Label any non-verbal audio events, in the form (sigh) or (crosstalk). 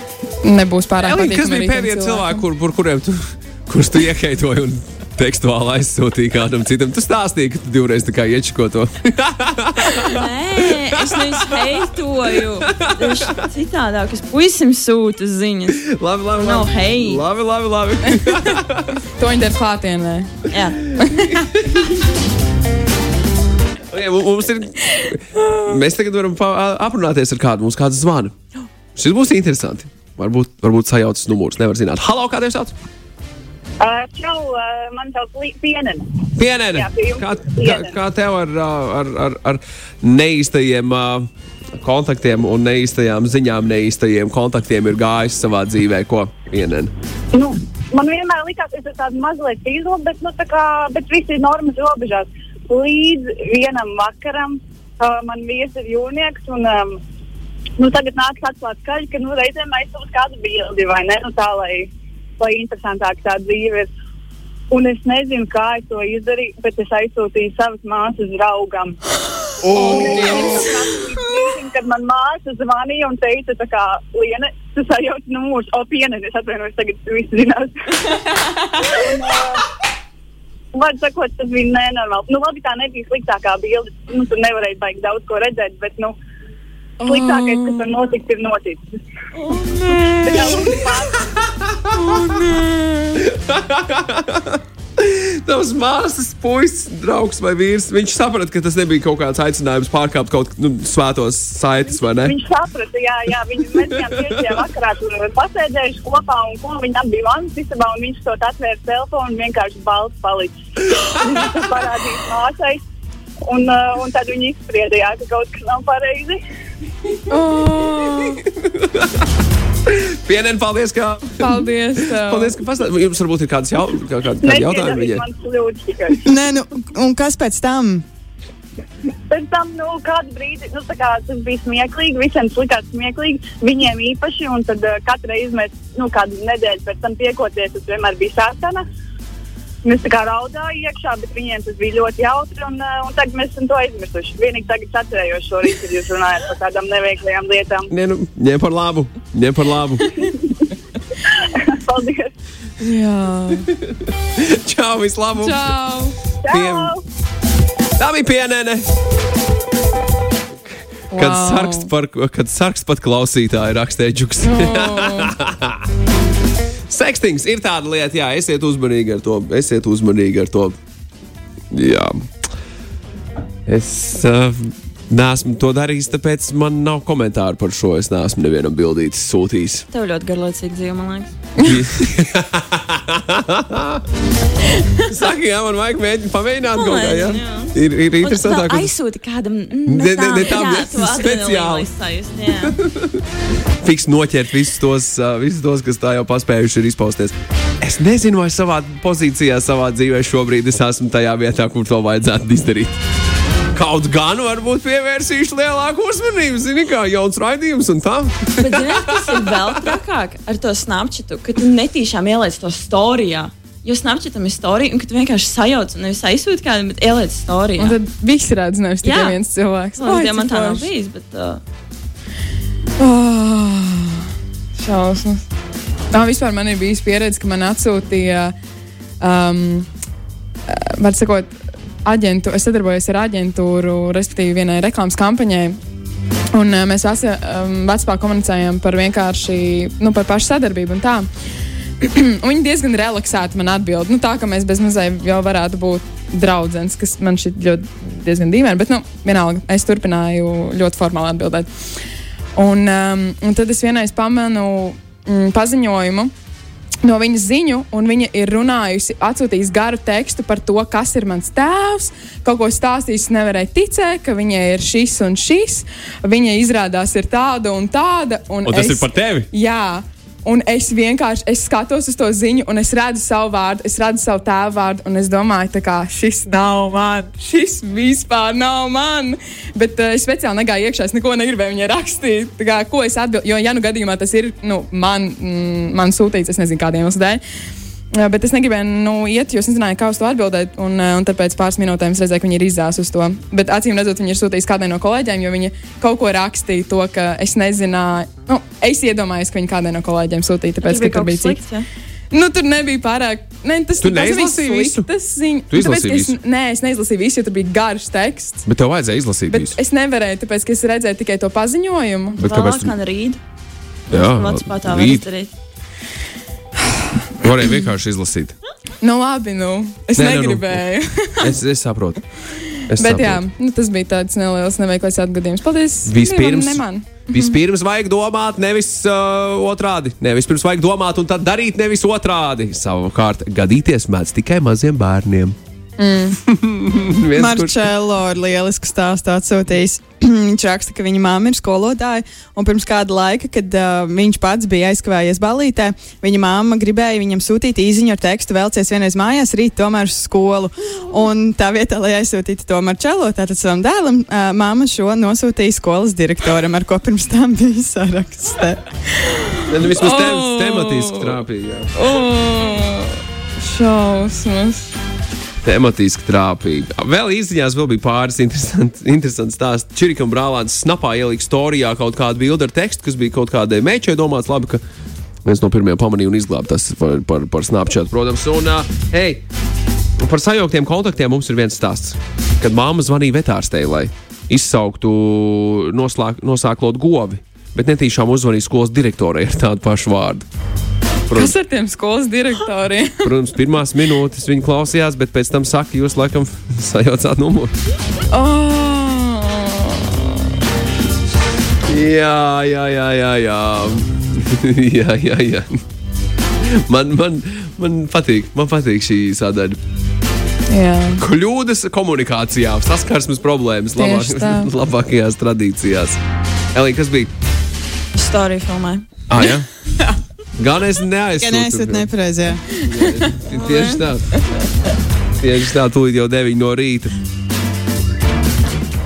nebūs pārāk patīkami. Kas bija pēdējie cilvēki, kur, kur, kuriem tu, kurus tu ieheitoji un tekstuāli aizsūtīji kādam citam? Tu stāstīji, ka tu divreiz tā kā iečiko to. (laughs) Nē, es nevis heitoju. Es citādāk, es puisim sūtu ziņas. Labi, labi. Nav no, hei. Labi, labi, labi. (laughs) to viņi dara klātienē. Jā. (laughs) Okay, mums ir, mēs tagad varam aprunāties ar kādu. Mums kāds zvana. Šis būs interesanti. Varbūt, varbūt sajaucas numurs. Nevar zināt. Halo, kādiem sauc? Uh, čau, uh, man sauc Pienene. Pienene. Jā, kā, kā, kā tev ar, ar, ar, ar neīstajiem uh, kontaktiem un neīstajām ziņām, neīstajiem kontaktiem ir gājis savā dzīvē? Ko Pienene? Nu, man vienmēr likās, ka es esmu tāds mazliet izlabs, bet, nu, kā, bet viss ir normas robežās. Līdz vienam vakaram uh, man viesis ir jūnieks. Un, um, nu, tagad nāks atklāt skaļi, ka nu, reizēm aizsūtīs kādu bildi vai ne? Nu, tā, lai, lai interesantāk tā dzīve ir. Un es nezinu, kā es to izdarīju, bet es aizsūtīju savas māsas draugam. Oh. Kad man māsa zvanīja un teica, ka Liene, tu sajauc numurs, o piena, es atvainojos, tagad viss zinās. un, uh, Vārds sakot, tas bija nenormāli. Nu, labi, tā nebija sliktākā bilde. Nu, tur nevarēja baigt daudz ko redzēt, bet, nu, Sliktākais, kas var notikt, ir noticis. Oh, nē, oh, nē. Tavs māsas, puisis, draugs vai vīrs. Viņš saprata, ka tas nebija kaut kāds aicinājums pārkāpt kaut kādu nu, svētos saites, vai ne? Viņš saprata, jā, jā viņi mēs bijām tieši vakarā tur pasēdējuši kopā, un ko viņi abi bija vannas istabā, un viņš to atvēra telefonu un vienkārši balts palicis. (gasps) Viņš to parādīja māsai. Un, uh, un tad viņi izsprieda, ka kaut kas nav pareizi. Oh. Pienien, paldies, ka. Paldies. Tev. Paldies, ka pastāstījāt. Jums varbūt ir kāds jau, kā, kā, kādi jautājumi viņai? Nē, nu, un kas pēc tam? Pēc tam, nu, kādu brīdi, nu, tā kā tas bija smieklīgi, visiem likās smieklīgi, viņiem īpaši, un tad uh, katru reizi mēs, nu, kādu nedēļu pēc tam tiekoties, tas vienmēr bija sātana. Mēs tā kā raudājām iekšā, bet viņiem tas bija ļoti jautri, un, uh, un tagad mēs esam to aizmirsuši. Vienīgi tagad atcerējos šorīt, kad jūs runājat par tādām neveiklajām lietām. Nē, nu, ņem par labu. Ņem par labu. (laughs) Paldies! Jā, Čau, vislabāk! čau! Čau! Tā bija pienene. Kad Wow. sarksts par, kad sarksts pat klausītāji rakstīja džuks. (laughs) Sekstings ir tāda lieta, jā, esiet uzmanīgi ar to. Esiet uzmanīgi ar to. Jā. Es uh, neesmu to darījis, tāpēc man nav komentāru par šo. Es neesmu nevienam bildītis sūtījis. Tev ļoti garlaicīgi dzīvo, man liekas. (laughs) Saka, jā, man vajag mēģināt, pamēģināt kaut kā. Jā. Jā. Ir, ir vēl ka aizsūti kādam. Ne- ne- ne tam, jā, speciāli. (laughs) fiks noķert visus tos, visus tos, kas tā jau paspējuši ir izpausties. Es nezinu, vai savā pozīcijā, savā dzīvē šobrīd es esmu tajā vietā, kur to vajadzētu izdarīt. Kaut gan varbūt pievērsīšu lielāku uzmanību, zini, kā jauns raidījums un tā. Bet ziniet, kas ir vēl trakāk ar to snapčitu, ka tu netīšām ieliec to storijā. Jo snapčitam ir storija, un tu vienkārši sajauc un nevis aizsūti kādam, bet ieliec storijā. Un tad visi redz, nevis tikai Jā. viens cilvēks. Lai gan man tā nav bijis, bet uh, Oh, šausmas. Tā vispār man ir bijusi pieredze, ka man atsūtīja, um, eh, var sakot, aģentu, es sadarbojos ar aģentūru, respektīvi vienai reklāmas kampaņai. Un uh, mēs visi um, vecpā komunicējām par vienkārši nu, par pašu sadarbību un tā. Un (clears throat) Viņi diezgan relaksēti man atbild. Nu, tā kā mēs bez mazliet jau varētu būt draugs, kas man šķiet ļoti diezgan dīvaini, bet nu, vienalga es turpināju ļoti formāli atbildēt. Un, um, un tad es vienreiz pamanu mm, paziņojumu no viņas ziņu, un viņa ir runājusi, atsūtījusi garu tekstu par to, kas ir mans tēvs. Kaut ko stāstījusi, nevarēja ticēt, ka viņai ir šis un šis. Viņa izrādās ir tāda un tāda. Un, Un tas es, ir par tevi? Jā. Un es vienkārši es skatos uz to ziņu, un es redzu savu vārdu, es redzu savu tēvu vārdu, un es domāju, ka šis nav man, šis vispār nav man. Bet uh, es speciāli negāju iekšā, es neko negribēju viņai rakstīt. Kā, ko es atbildēju? Jo, ja nu gadījumā tas ir nu, man, mm, man sūtīts, es nezinu, kādiem iemesliem Bet es negribēju nu, iet, jo es nezināju, kā uz to atbildēt. Un, eh, un tad pēc pāris minūtēm es redzēju, ka viņa ir izzāzusi uz to. Bet acīm redzot, viņa ir sūtījusi kādai no kolēģiem, jo viņa kaut ko rakstīja to, ka es nezināju. Nu, es iedomājos, ka viņa kādai no kolēģiem sūtīja, tāpēc, ka tur bija cits. Ja? Nu, tur nebija pārāk. Ne, tas Tu tas bija neizlasīji visu? ziņas. Tu izlasīji Tāpēc, ka es, visu? nē, es neizlasīju visu, jo tur bija garš teksts. Bet tev vajadzēja izlasīt Bet visu. es nevarēju, tāpēc, ka es redzēju tikai to paziņojumu. Bet kāpēc tu- man rīt. Jā, Vācijā tā var rīt. izdarīt. Varēja vienkārši izlasīt. Nu, labi, nu, es Nē, nē, nu. negribēju. Es, es (laughs) saprotu. Es Bet jā, saprotu. nu, tas bija tāds neliels neveiklais atgadījums. Paldies! Vispirms- Dievam, ne man. (laughs) Vispirms vajag domāt, nevis uh, otrādi. Nē, vispirms vajag domāt, un tad darīt nevis otrādi. Savukārt, gadīties mēdz tikai maziem bērniem. Mm. (laughs) Marčēlo ir lielisku stāstu atsūtījis. (clears throat) viņš raksta, ka viņa māma ir skolotāja, un pirms kāda laika, kad uh, viņš pats bija aizkavējies balītē, viņa māma gribēja viņam sūtīt īziņu ar tekstu, vēlcies vienreiz mājās, rīt tomēr uz skolu. Un tā vietā, lai aizsūtītu to Marčēlo, tātad savam dēlam, uh, māma šo nosūtīja skolas direktoram, ar ko pirms tam bija sarakstē. Ne, nu, (laughs) vismaz Oh. tematiski trāpīja. Oh, šausmas! Tematiski trāpīgi. Vēl īsiņās vēl bija pāris interesanti, (laughs) interesanti stāsti. Čirikam brālēns snapā ielika storijā kaut kādu bildi ar tekstu, kas bija kaut kādai mečai domāts. Labi, ka viens no pirmajiem pamanīja un izglāba tas par, par, par Snapchat, protams. Un, uh, hei, par sajauktiem kontaktiem mums ir viens stāsts. Kad māma zvanīja vetārstei, lai izsauktu noslāk, nosāklot govi, bet netīšām uzvanīja skolas direktorai ar tādu pašu vārdu. Kas ar tiem skolas direktoriem? (laughs) Protams, pirmās minūtes viņa klausījās, bet pēc tam saka, jūs laikam (laughs) sajaucāt numuru. Oh, Jā, jā, jā, jā. jā. (laughs) jā, jā, jā. Man, man, man patīk, man patīk šī sadaļa. jā. Kļūdas komunikācijā, saskarsmes problēmas, labāk, labākajās tradīcijās. Elīna, kas bija? Filmē. Ah, jā? Gan es Ja neesat neaizsūtu. nepareizajā. Tieši tā. Tieši tā, tūlīt jau 9 no rīta.